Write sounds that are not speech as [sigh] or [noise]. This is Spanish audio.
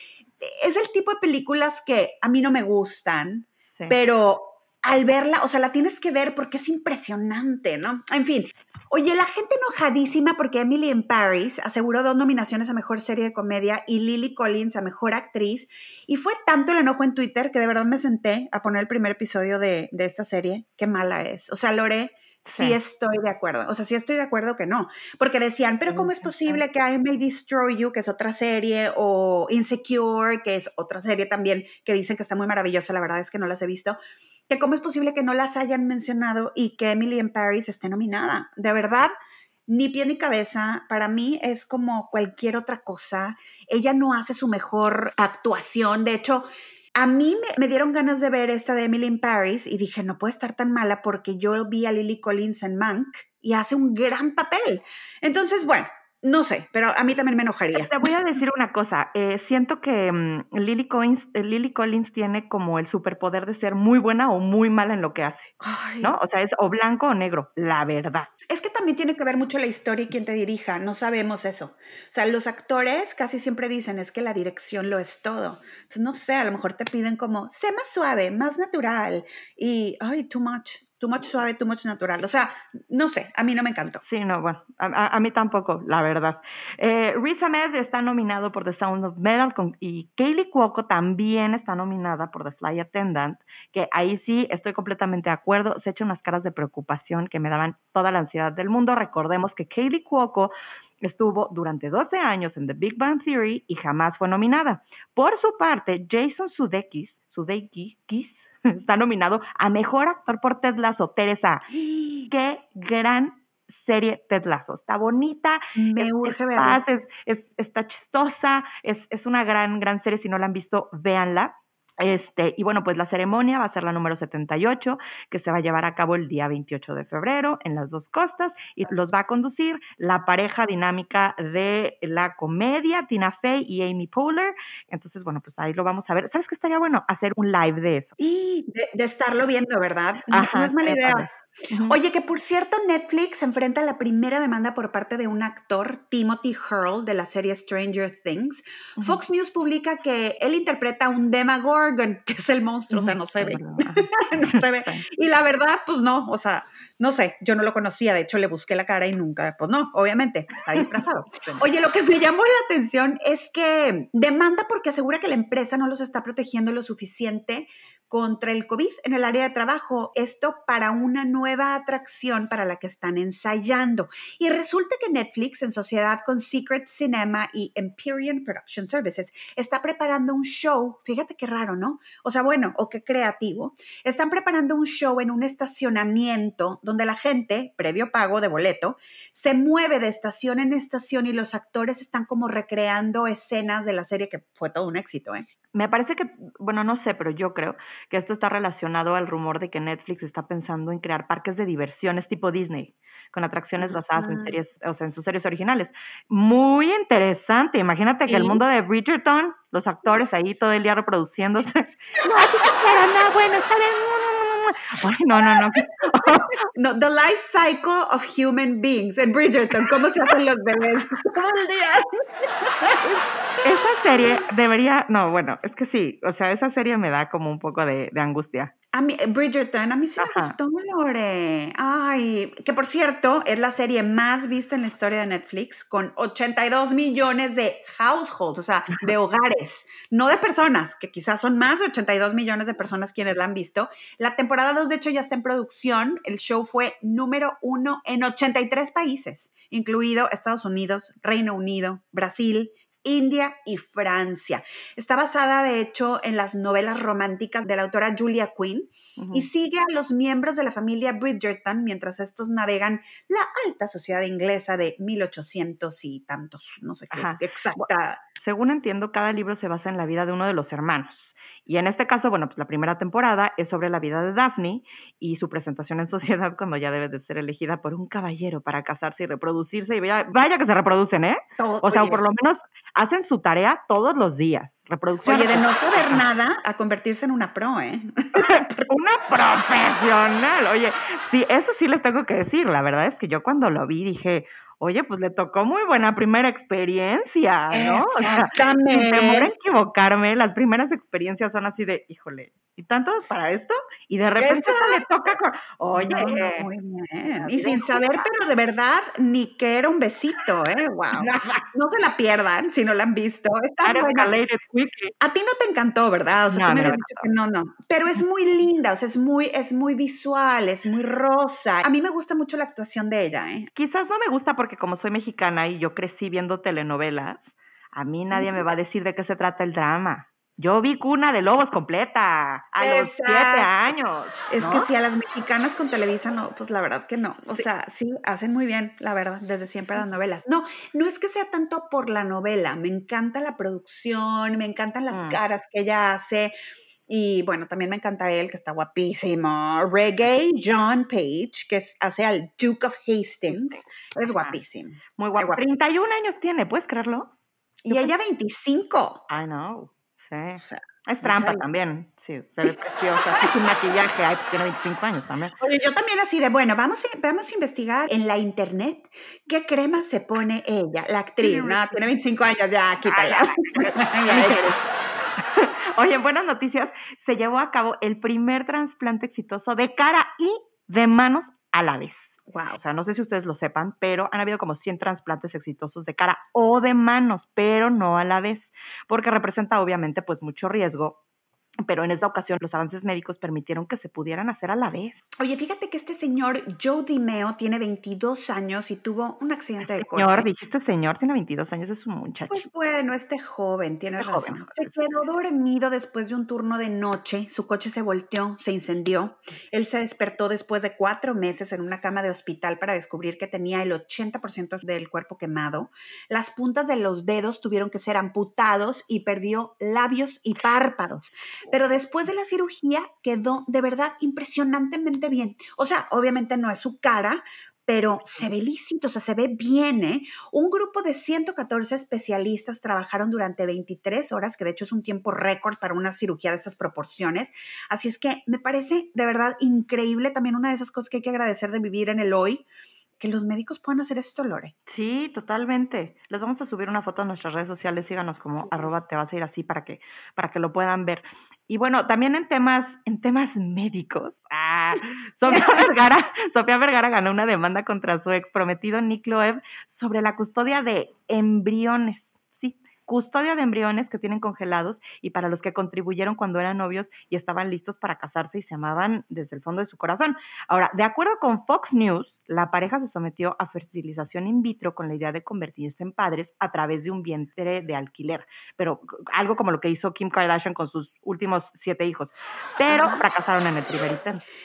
es el tipo de películas que a mí no me gustan, pero al verla, o sea, la tienes que ver porque es impresionante, ¿no? En fin, Oye, la gente enojadísima porque Emily in Paris aseguró dos nominaciones a Mejor Serie de Comedia y Lily Collins a Mejor Actriz. Y fue tanto el enojo en Twitter que de verdad me senté a poner el primer episodio de, esta serie. Qué mala es. O sea, Lore, sí. estoy de acuerdo. O sea, sí estoy de acuerdo que no. Porque decían, pero ¿cómo es posible que I May Destroy You, que es otra serie, o Insecure, que es otra serie también, que dicen que está muy maravillosa, la verdad es que no las he visto, que cómo es posible que no las hayan mencionado y que Emily in Paris esté nominada. De verdad, ni pie ni cabeza, para mí es como cualquier otra cosa. Ella no hace su mejor actuación. De hecho, a mí me, dieron ganas de ver esta de Emily in Paris y dije, no puede estar tan mala porque yo vi a Lily Collins en Mank y hace un gran papel. Entonces, bueno, no sé, pero a mí también me enojaría. Te voy a decir una cosa. Eh, siento que mm, Lily, Collins, eh, Lily Collins tiene como el superpoder de ser muy buena o muy mala en lo que hace. ¿No? O sea, es o blanco o negro, la verdad. Es que también tiene que ver mucho la historia y quién te dirija. No sabemos eso. O sea, los actores casi siempre dicen es que la dirección lo es todo. Entonces, no sé, a lo mejor te piden como, sé más suave, más natural y, ay, too much too much suave, too much natural. O sea, no sé, a mí no me encantó. Sí, no, bueno, a, mí tampoco, la verdad. Eh, Riz Ahmed está nominado por The Sound of Metal y Kaylee Cuoco también está nominada por The Fly Attendant, que ahí sí estoy completamente de acuerdo. Se echan unas caras de preocupación que me daban toda la ansiedad del mundo. Recordemos que Kaylee Cuoco estuvo durante 12 años en The Big Bang Theory y jamás fue nominada. Por su parte, Jason Sudeikis, Sudeikis, [laughs] está nominado a Mejor Actor por Ted Lasso. Teresa, [gasps] qué gran serie Ted Lasso. Está bonita, Me urge verla. Es, está chistosa, es, es una gran, gran serie. Si no la han visto, véanla. Este, y bueno, pues la ceremonia va a ser la número 78, que se va a llevar a cabo el día 28 de febrero en las dos costas y los va a conducir la pareja dinámica de la comedia, Tina Fey y Amy Poehler. Entonces, bueno, pues ahí lo vamos a ver. ¿Sabes qué estaría bueno? Hacer un live de eso. Y de, estarlo viendo, ¿verdad? no es mala idea. Oye, que por cierto, Netflix enfrenta la primera demanda por parte de un actor, Timothy Hurl, de la serie Stranger Things. Fox News publica que él interpreta a un Demagorgon, [laughs] que es el monstruo, o sea, no se ve. [laughs] no se ve. Y la verdad, pues no, o sea, no sé, yo no lo conocía, de hecho le busqué la cara y nunca, pues no, obviamente, está disfrazado. [laughs] Oye, lo que me llamó la atención es que demanda porque asegura que la empresa no los está protegiendo lo suficiente contra el COVID en el área de trabajo. Esto para una nueva atracción para la que están ensayando. Y resulta que Netflix, en sociedad con Secret Cinema y Empyrean Production Services, está preparando un show. Fíjate qué raro, ¿no? O sea, bueno, o qué creativo. Están preparando un show en un estacionamiento donde la gente, previo pago de boleto, se mueve de estación en estación y los actores están como recreando escenas de la serie que fue todo un éxito, ¿eh? Me parece que, bueno, no sé, pero yo creo que esto está relacionado al rumor de que Netflix está pensando en crear parques de diversiones tipo Disney, con atracciones basadas en series, o sea, en sus series originales. Muy interesante. Imagínate que el mundo de Bridgerton, los actores ahí todo el día reproduciéndose. [laughs] [laughs] no, no, bueno, está bien, Ay, no, no, no. no. The life cycle of human beings en Bridgerton, cómo se hacen los bebés [laughs] todo el día. Esa serie debería, no, bueno, es que sí, o sea, esa serie me da como un poco de, de angustia. A mí, Bridgerton, a mí sí me gustó, Lore. Ay, que por cierto, es la serie más vista en la historia de Netflix, con 82 millones de households, o sea, de hogares, no de personas, que quizás son más de 82 millones de personas quienes la han visto. La temporada 2, de hecho, ya está en producción. El show fue número uno en 83 países, incluido Estados Unidos, Reino Unido, Brasil, India y Francia. Está basada, de hecho, en las novelas románticas de la autora Julia Quinn y sigue a los miembros de la familia Bridgerton mientras estos navegan la alta sociedad inglesa de 1800 y tantos, no sé qué exacta. Según entiendo, cada libro se basa en la vida de uno de los hermanos. Y en este caso, bueno, pues la primera temporada es sobre la vida de Daphne y su presentación en [laughs] sociedad cuando ya debe de ser elegida por un caballero para casarse y reproducirse. Y vaya, vaya que se reproducen, ¿eh? o sea, por lo menos hacen su tarea todos los días. Reproducción. Oye, de no [laughs] saber nada a convertirse en una pro, ¿eh? [laughs] una profesional. Oye, sí, eso sí les tengo que decir. La verdad es que yo cuando lo vi dije, oye, pues le tocó muy buena primera experiencia, ¿no? Exactamente. O sea, [laughs] equivocarme, las primeras experiencias son así de, híjole, ¿y tanto para esto? Y de repente se le toca con, oye. muy bien. Y sin saber, pero de verdad, ni que era un besito, ¿eh? Wow. no se la pierdan si no la han visto. Está buena. A ti no te encantó, ¿verdad? O sea, tú me habías dicho que no, no. Pero es muy linda, o sea, es muy, es muy visual, es muy rosa. A mí me gusta mucho la actuación de ella, ¿eh? Quizás no me gusta porque como soy mexicana y yo crecí viendo telenovelas, a mí nadie me va a decir de qué se trata el drama. Yo vi Cuna de Lobos completa a los siete años. Es que si a las mexicanas con Televisa no, pues la verdad que no. O sea, sí, hacen muy bien, la verdad, desde siempre las novelas. No, no es que sea tanto por la novela, me encanta la producción, me encantan las mm. caras que ella hace Y bueno, también me encanta él, que está guapísimo. Reggae John Page, que hace al Duke of Hastings. Es guapísimo. Muy guapo. 31 años tiene, ¿puedes creerlo? Y ella 25. I know. Sí. es trampa también. Sí, se ve preciosa. sin maquillaje, ay, tiene 25 años también. Oye, yo también así de, bueno, vamos a, vamos a investigar en la internet qué crema se pone ella, la actriz. No, tiene 25 años, ya, quítala. [laughs] [laughs] Oye, buenas noticias. Se llevó a cabo el primer trasplante exitoso de cara y de manos a la vez. Wow. O sea, no sé si ustedes lo sepan, pero han habido como 100 trasplantes exitosos de cara o de manos, pero no a la vez, porque representa obviamente pues mucho riesgo pero en esta ocasión los avances médicos permitieron que se pudieran hacer a la vez. Oye, fíjate que este señor Joe Dimeo tiene 22 años y tuvo un accidente de coche. Señor, dijiste señor, tiene 22 años, es un muchacho. Pues bueno, este joven, tiene razón. se quedó dormido después de un turno de noche, su coche se volteó, se incendió. Él se despertó después de cuatro meses en una cama de hospital para descubrir que tenía el 80% del cuerpo quemado. Las puntas de los dedos tuvieron que ser amputados y perdió labios y párpados pero después de la cirugía quedó de verdad impresionantemente bien. O sea, obviamente no es su cara, pero se ve lícito, o sea, se ve bien, ¿eh? Un grupo de 114 especialistas trabajaron durante 23 horas, que de hecho es un tiempo récord para una cirugía de estas proporciones. Así es que me parece de verdad increíble también una de esas cosas que hay que agradecer de vivir en el hoy, que los médicos puedan hacer esto, Lore. Sí, totalmente. Les vamos a subir una foto a nuestras redes sociales, síganos como arroba te vas a ir así para que, para que lo puedan ver. Y bueno, también en temas, en temas médicos, ah, [laughs] Sofía Vergara, Sofía Vergara ganó una demanda contra su ex prometido Nick Loeb sobre la custodia de embriones custodia de embriones que tienen congelados y para los que contribuyeron cuando eran novios y estaban listos para casarse y se amaban desde el fondo de su corazón. Ahora, de acuerdo con Fox News, la pareja se sometió a fertilización in vitro con la idea de convertirse en padres a través de un vientre de alquiler, pero algo como lo que hizo Kim Kardashian con sus últimos siete hijos, pero fracasaron en el primer intento.